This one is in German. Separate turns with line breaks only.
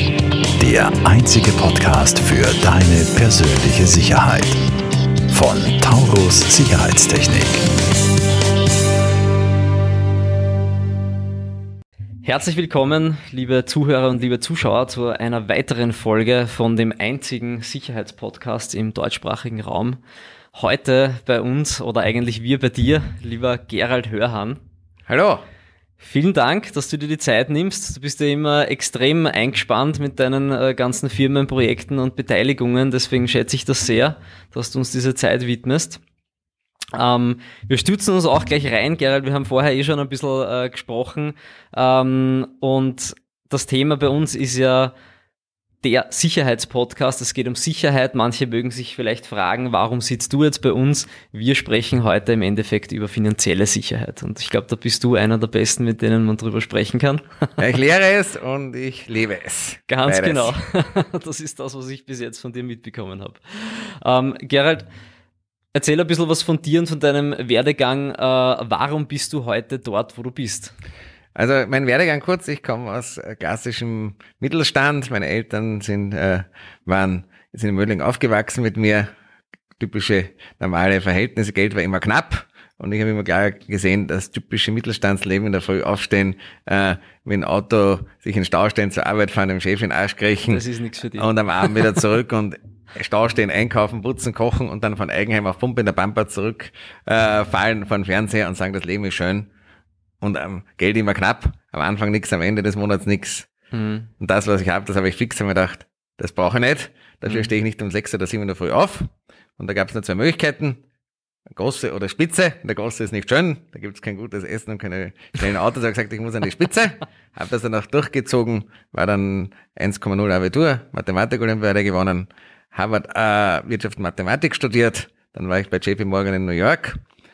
Der einzige Podcast für deine persönliche Sicherheit. Von Taurus Sicherheitstechnik.
Herzlich willkommen, liebe Zuhörer und liebe Zuschauer, zu einer weiteren Folge von dem einzigen Sicherheitspodcast im deutschsprachigen Raum. Heute bei uns oder eigentlich wir bei dir, lieber Gerald Hörhan.
Hallo.
Vielen Dank, dass du dir die Zeit nimmst. Du bist ja immer extrem eingespannt mit deinen äh, ganzen Firmenprojekten und Beteiligungen. Deswegen schätze ich das sehr, dass du uns diese Zeit widmest. Ähm, wir stürzen uns auch gleich rein, Gerald. Wir haben vorher eh schon ein bisschen äh, gesprochen. Ähm, und das Thema bei uns ist ja der Sicherheitspodcast. Es geht um Sicherheit. Manche mögen sich vielleicht fragen, warum sitzt du jetzt bei uns? Wir sprechen heute im Endeffekt über finanzielle Sicherheit. Und ich glaube, da bist du einer der Besten, mit denen man drüber sprechen kann.
ich lehre es und ich lebe es.
Ganz Beides. genau. Das ist das, was ich bis jetzt von dir mitbekommen habe. Ähm, Gerald, Erzähl ein bisschen was von dir und von deinem Werdegang. Äh, warum bist du heute dort, wo du bist?
Also mein Werdegang kurz, ich komme aus äh, klassischem Mittelstand. Meine Eltern sind, äh, waren, sind in Mödling aufgewachsen mit mir. Typische normale Verhältnisse, Geld war immer knapp. Und ich habe immer klar gesehen, dass typische Mittelstandsleben in der Früh aufstehen, äh, mit dem Auto sich in Stau stellen, zur Arbeit fahren, dem Chef in den Arsch kriechen.
Das ist nichts für dich.
Und am Abend wieder zurück und Stau stehen, einkaufen, putzen, kochen und dann von Eigenheim auf Pumpe in der Pampa zurück äh, fallen von Fernseher und sagen, das Leben ist schön und ähm, Geld immer knapp. Am Anfang nichts, am Ende des Monats nichts. Mhm. Und das, was ich habe, das habe ich fix mir gedacht, das brauche ich nicht. Dafür mhm. stehe ich nicht um sechs oder sieben in der Früh auf. Und da gab es nur zwei Möglichkeiten. Große oder Spitze. Der Große ist nicht schön, da gibt es kein gutes Essen und keine schnellen Autos. Ich habe gesagt, ich muss an die Spitze. habe das dann auch durchgezogen, war dann 1,0 Abitur, Mathematik-Olympiade gewonnen, Harvard äh, Wirtschaft und Mathematik studiert. Dann war ich bei JP Morgan in New York,